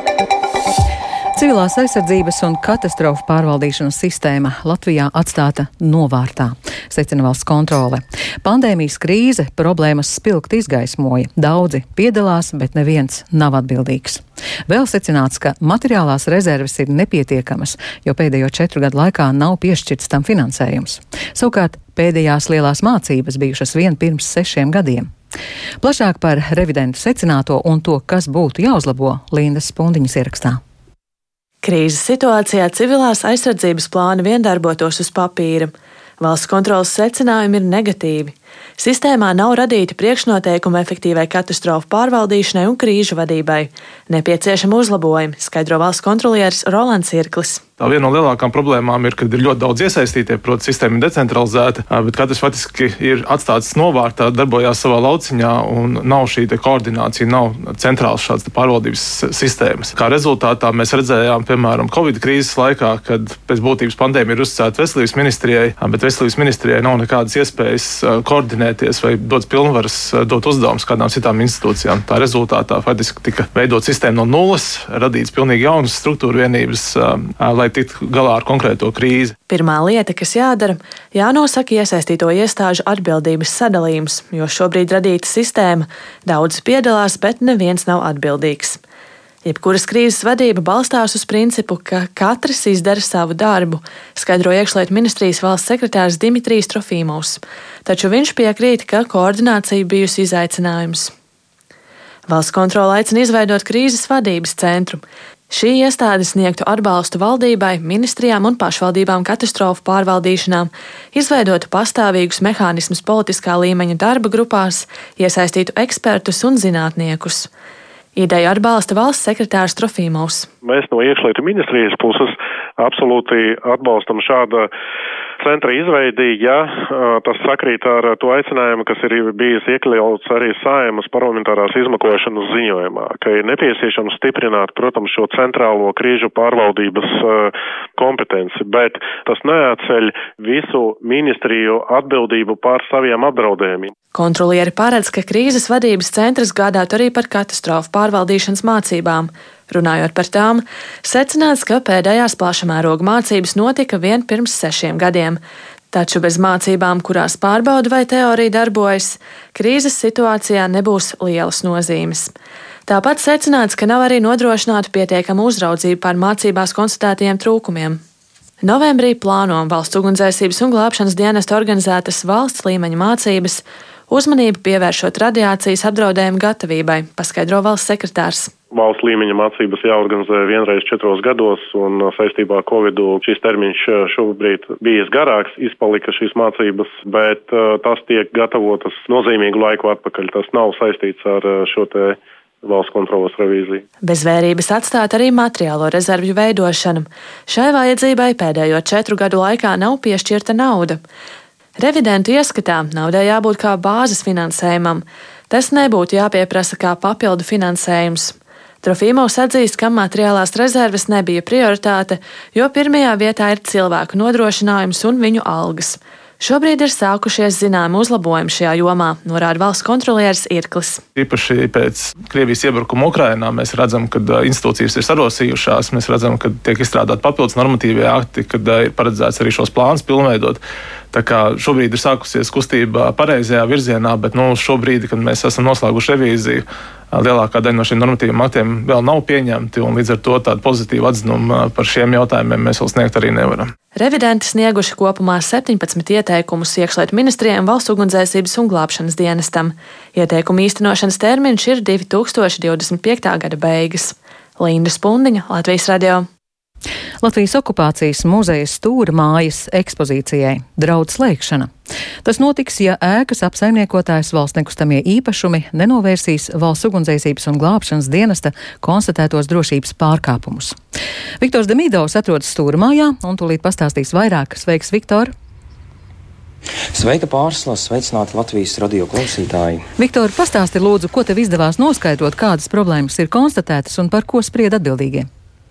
Civilās aizsardzības un katastrofu pārvaldīšanas sistēma Latvijā atstāta novārtā, secina valsts kontrole. Pandēmijas krīze problēmas spilgt izgaismoja. Daudzi piedalās, bet neviens nav atbildīgs. Vēl secināts, ka materiālās rezerves ir nepietiekamas, jo pēdējo četru gadu laikā nav piešķirts tam finansējums. Savukārt pēdējās lielās mācības bijušas vien pirms sešiem gadiem. Plašāk par revidentu secināto un to, kas būtu jāuzlabo, Lindas Spundiņas ierakstā. Krīzes situācijā civilās aizsardzības plāni vien darbotos uz papīra. Valsts kontrolas secinājumi ir negatīvi. Sistēmā nav radīti priekšnoteikumi efektīvai katastrofu pārvaldīšanai un krīžu vadībai. Nepieciešami uzlabojumi, skaidro valsts kontrolieris Rolands Irklis. Tā viena no lielākām problēmām ir, ka ir ļoti daudz iesaistītie, protams, sistēma ir decentralizēta, bet katrs faktiski ir atstāts novārtā, darbojās savā lauciņā un nav šī koordinācija, nav centrāls šāds pārvaldības sistēmas. Kā rezultātā mēs redzējām, piemēram, Covid krīzes laikā, kad pēc būtības pandēmija ir uzticēta veselības ministrijai, bet veselības ministrijai nav nekādas iespējas koordinēties vai dot pilnvaras, dot uzdevumus kādām citām institūcijām. Tā rezultātā faktiski tika veidot sistēma no nulles, radīts pilnīgi jaunas struktūra vienības, lai lai tiktu galā ar konkrēto krīzi. Pirmā lieta, kas jādara, jānosaka iesaistīto iestāžu atbildības sadalījums, jo šobrīd radīta sistēma daudz piedalās, bet neviens nav atbildīgs. Jebkuras krīzes vadība balstās uz principu, ka katrs izdara savu darbu, skaidro iekšlietu ministrijas valsts sekretārs Dimitrijs Trofīmovs, taču viņš piekrīt, ka koordinācija bijusi izaicinājums. Valsts kontrole aicina izveidot krīzes vadības centru, Šī iestāde sniegtu atbalstu valdībai, ministrijām un pašvaldībām katastrofu pārvaldīšanā, izveidotu pastāvīgus mehānismus politiskā līmeņa darba grupās, iesaistītu ekspertus un zinātniekus. Ideju atbalsta valsts sekretārs Trofīmovs. Mēs no iekšlietu ministrijas puses absolūti atbalstam šādu centra izveidi, ja tas sakrīt ar to aicinājumu, kas ir bijis iekļauts arī saimas parlamentārās izmakošanas ziņojumā, ka ir nepieciešams stiprināt, protams, šo centrālo krīžu pārvaldības kompetenci, bet tas neatceļ visu ministriju atbildību pār saviem apdraudējumiem. Kontrolieri paredz, ka krīzes vadības centrs gādātu arī par katastrofu pārvaldīšanas mācībām. Runājot par tām, secināts, ka pēdējās plašamēroga mācības notika vien pirms sešiem gadiem. Taču bez mācībām, kurās pārbauda vai teorija darbojas, krīzes situācijā nebūs lielas nozīmes. Tāpat secināts, ka nav arī nodrošināta pietiekama uzraudzība pār mācībās konstatētajiem trūkumiem. Novembrī plāno valsts ugunsdzēsības un glābšanas dienesta organizētas valsts līmeņa mācības, uzmanību pievēršot radiācijas apdraudējumu gatavībai, paskaidro valsts sekretārs valsts līmeņa mācības jāorganizē vienreiz četros gados, un saistībā ar Covid šis termiņš šobrīd bijis garāks, izpalika šīs mācības, bet tas tiek gatavotas nozīmīgu laiku atpakaļ. Tas nav saistīts ar šo te valsts kontrolas revīziju. Bez vērības atstāt arī materiālo rezervju veidošanu. Šai vajadzībai pēdējo četru gadu laikā nav piešķirta nauda. Revidentu ieskatā naudai jābūt kā bāzes finansējumam. Tas nebūtu jāpieprasa kā papildu finansējums. Trofīmovs atzīst, ka materiālās rezerves nebija prioritāte, jo pirmajā vietā ir cilvēku nodrošinājums un viņu algas. Šobrīd ir sākušies zināmi uzlabojumi šajā jomā, norāda valsts kontrolieris Irklis. Īpaši pēc Krievijas iebrukuma Ukrainā mēs redzam, ka institūcijas ir sarosījušās, mēs redzam, ka tiek izstrādāti papildus normatīvie akti, kad ir paredzēts arī šos plānus pilnveidot. Tā kā šobrīd ir sākusies kustība pareizajā virzienā, bet nu, šobrīd, kad mēs esam noslēguši revīziju, lielākā daļa no šiem normatīviem aktiem vēl nav pieņemti, un līdz ar to tādu pozitīvu atzinumu par šiem jautājumiem mēs vēl sniegt arī nevaram. Revidenti snieguši kopumā 17 ieteikumus iekšlietu ministrijiem, valsts ugunsdzēsības un glābšanas dienestam. Ieteikumu īstenošanas termiņš ir 2025. gada beigas. Linda Spundiņa, Latvijas radio. Latvijas okupācijas muzeja stūra mājas ekspozīcijai draudz slēgšana. Tas notiks, ja ēkas apsaimniekotājs valsts nekustamie īpašumi nenovērsīs valsts ugunsdzēsības un glābšanas dienesta konstatētos drošības pārkāpumus. Viktors Demīdovs atrodas stūra mājā un tūlīt pastāstīs vairāk. Sveiks, Viktor! Sveika pārslas, sveicināti Latvijas radio klausītāji. Viktor, pastāsti lūdzu, ko tev izdevās noskaidrot, kādas problēmas ir konstatētas un par ko spried atbildīgie?